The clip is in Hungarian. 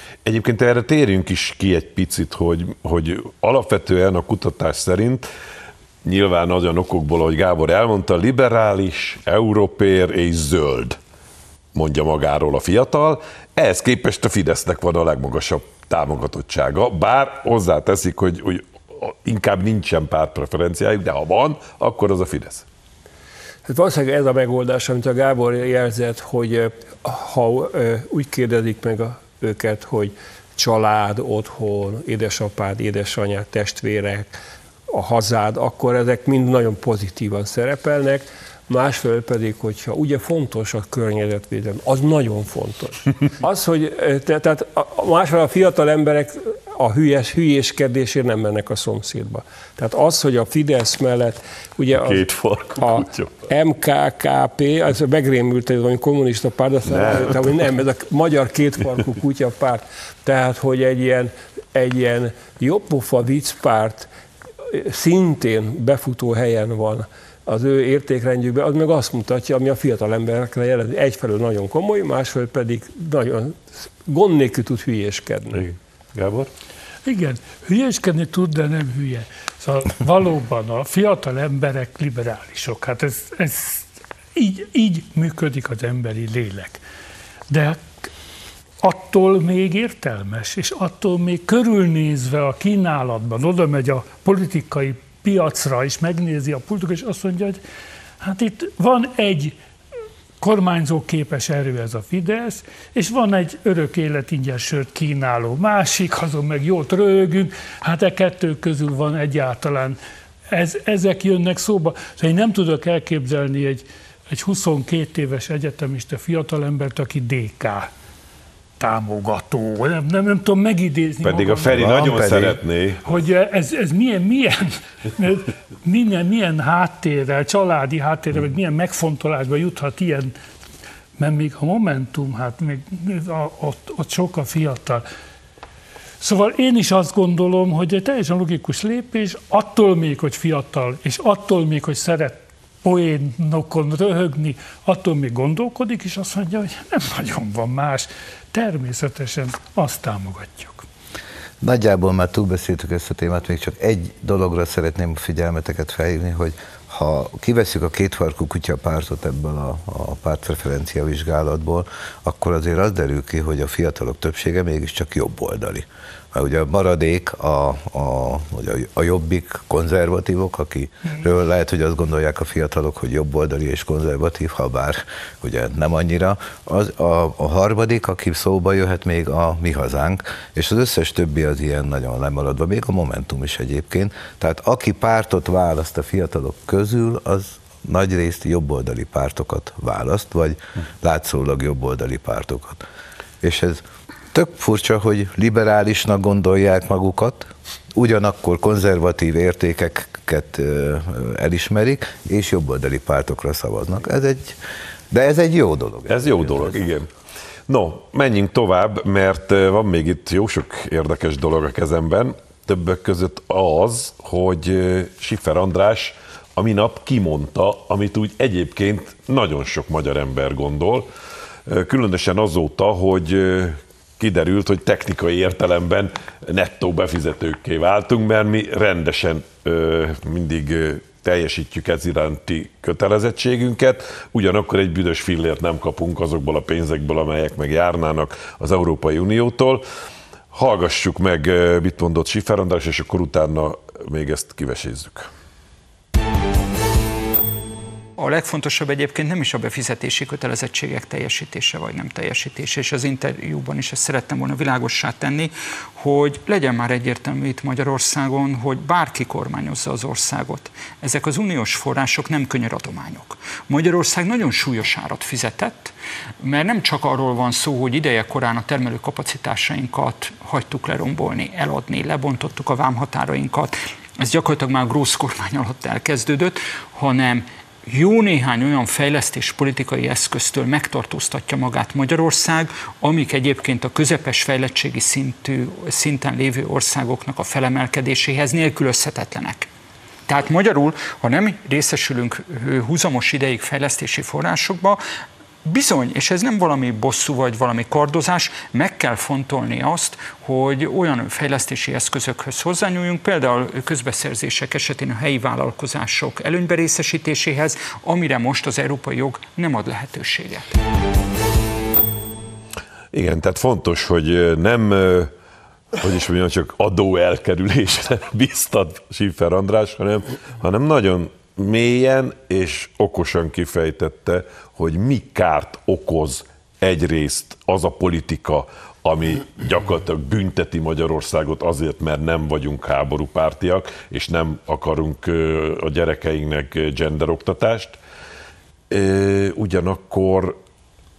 Egyébként erre térjünk is ki egy picit, hogy, hogy alapvetően a kutatás szerint nyilván nagyon okokból, hogy Gábor elmondta, liberális, európér és zöld, mondja magáról a fiatal. Ehhez képest a Fidesznek van a legmagasabb támogatottsága, bár hozzáteszik, hogy, hogy inkább nincsen pártpreferenciájuk, de ha van, akkor az a Fidesz. Hát valószínűleg ez a megoldás, amit a Gábor jelzett, hogy ha úgy kérdezik meg a, őket, hogy család, otthon, édesapád, édesanyád, testvérek, a hazád, akkor ezek mind nagyon pozitívan szerepelnek, másfelől pedig, hogyha ugye fontos a környezetvédelem, az nagyon fontos. Az, hogy te, tehát másfelől a fiatal emberek a hülyes, hülyéskedésért nem mennek a szomszédba. Tehát az, hogy a Fidesz mellett ugye az, Két a MKKP, az megrémült, hogy valami kommunista párt, aztán nem. hogy nem, ez a magyar kétfarkú kutya párt. Tehát, hogy egy ilyen, egy ilyen jobbpofa viccpárt szintén befutó helyen van az ő értékrendjükben, az meg azt mutatja, ami a fiatal emberekre jelent. Egyfelől nagyon komoly, másfelől pedig nagyon gond nélkül tud hülyéskedni. Igen. Gábor? Igen, hülyéskedni tud, de nem hülye. Szóval valóban a fiatal emberek liberálisok. Hát ez, ez így, így működik az emberi lélek. De attól még értelmes, és attól még körülnézve a kínálatban, oda megy a politikai piacra, és megnézi a pultok, és azt mondja, hogy hát itt van egy kormányzó képes erő ez a Fidesz, és van egy örök élet sört kínáló másik, azon meg jót rögünk, hát e kettő közül van egyáltalán, ez, ezek jönnek szóba. Szóval én nem tudok elképzelni egy, egy 22 éves egyetemista fiatalembert, aki DK támogató, nem, nem, nem tudom megidézni. Pedig magam, a Feri nagyon pedig. szeretné. Hogy ez, ez milyen, milyen, milyen, milyen háttérrel, családi háttérrel, vagy milyen megfontolásba juthat ilyen, mert még a Momentum, hát még ott, ott sokkal fiatal. Szóval én is azt gondolom, hogy egy teljesen logikus lépés, attól még, hogy fiatal, és attól még, hogy szeret poénokon röhögni, attól még gondolkodik, és azt mondja, hogy nem nagyon van más. Természetesen azt támogatjuk. Nagyjából már túlbeszéltük ezt a témát, még csak egy dologra szeretném a figyelmeteket felhívni, hogy ha kiveszük a kétfarkú kutya pártot ebből a, a pártreferencia vizsgálatból, akkor azért az derül ki, hogy a fiatalok többsége mégiscsak jobboldali mert ugye a maradék, a, a, a jobbik konzervatívok, akiről lehet, hogy azt gondolják a fiatalok, hogy jobboldali és konzervatív, ha bár ugye nem annyira, az, a, a harmadik, aki szóba jöhet még a mi hazánk, és az összes többi az ilyen nagyon lemaradva, még a Momentum is egyébként. Tehát aki pártot választ a fiatalok közül, az nagy részt jobboldali pártokat választ, vagy látszólag jobboldali pártokat. És ez Tök furcsa, hogy liberálisnak gondolják magukat, ugyanakkor konzervatív értékeket elismerik, és jobboldali pártokra szavaznak. Ez egy, de ez egy jó dolog. Ez jó dolog, igen. No, menjünk tovább, mert van még itt jó sok érdekes dolog a kezemben. Többek között az, hogy Siffer András a minap kimondta, amit úgy egyébként nagyon sok magyar ember gondol, különösen azóta, hogy kiderült, hogy technikai értelemben nettó befizetőkké váltunk, mert mi rendesen ö, mindig ö, teljesítjük ez iránti kötelezettségünket, ugyanakkor egy büdös fillért nem kapunk azokból a pénzekből, amelyek meg járnának az Európai Uniótól. Hallgassuk meg, mit mondott Sifer András, és akkor utána még ezt kivesézzük. A legfontosabb egyébként nem is a befizetési kötelezettségek teljesítése vagy nem teljesítése, és az interjúban is ezt szerettem volna világossá tenni, hogy legyen már egyértelmű itt Magyarországon, hogy bárki kormányozza az országot. Ezek az uniós források nem könyöradományok. Magyarország nagyon súlyos árat fizetett, mert nem csak arról van szó, hogy ideje korán a termelő kapacitásainkat hagytuk lerombolni, eladni, lebontottuk a vámhatárainkat, ez gyakorlatilag már Grósz kormány alatt elkezdődött, hanem jó néhány olyan fejlesztés politikai eszköztől megtartóztatja magát Magyarország, amik egyébként a közepes fejlettségi szintű, szinten lévő országoknak a felemelkedéséhez nélkülözhetetlenek. Tehát magyarul, ha nem részesülünk húzamos ideig fejlesztési forrásokba, Bizony, és ez nem valami bosszú vagy valami kardozás, meg kell fontolni azt, hogy olyan fejlesztési eszközökhöz hozzányúljunk, például közbeszerzések esetén a helyi vállalkozások előnybe részesítéséhez, amire most az európai jog nem ad lehetőséget. Igen, tehát fontos, hogy nem hogy is mondjam, csak adó elkerülésre biztat Schiffer András, hanem, hanem nagyon mélyen és okosan kifejtette, hogy mi kárt okoz egyrészt az a politika, ami gyakorlatilag bünteti Magyarországot azért, mert nem vagyunk háborúpártiak, és nem akarunk a gyerekeinknek genderoktatást. Ugyanakkor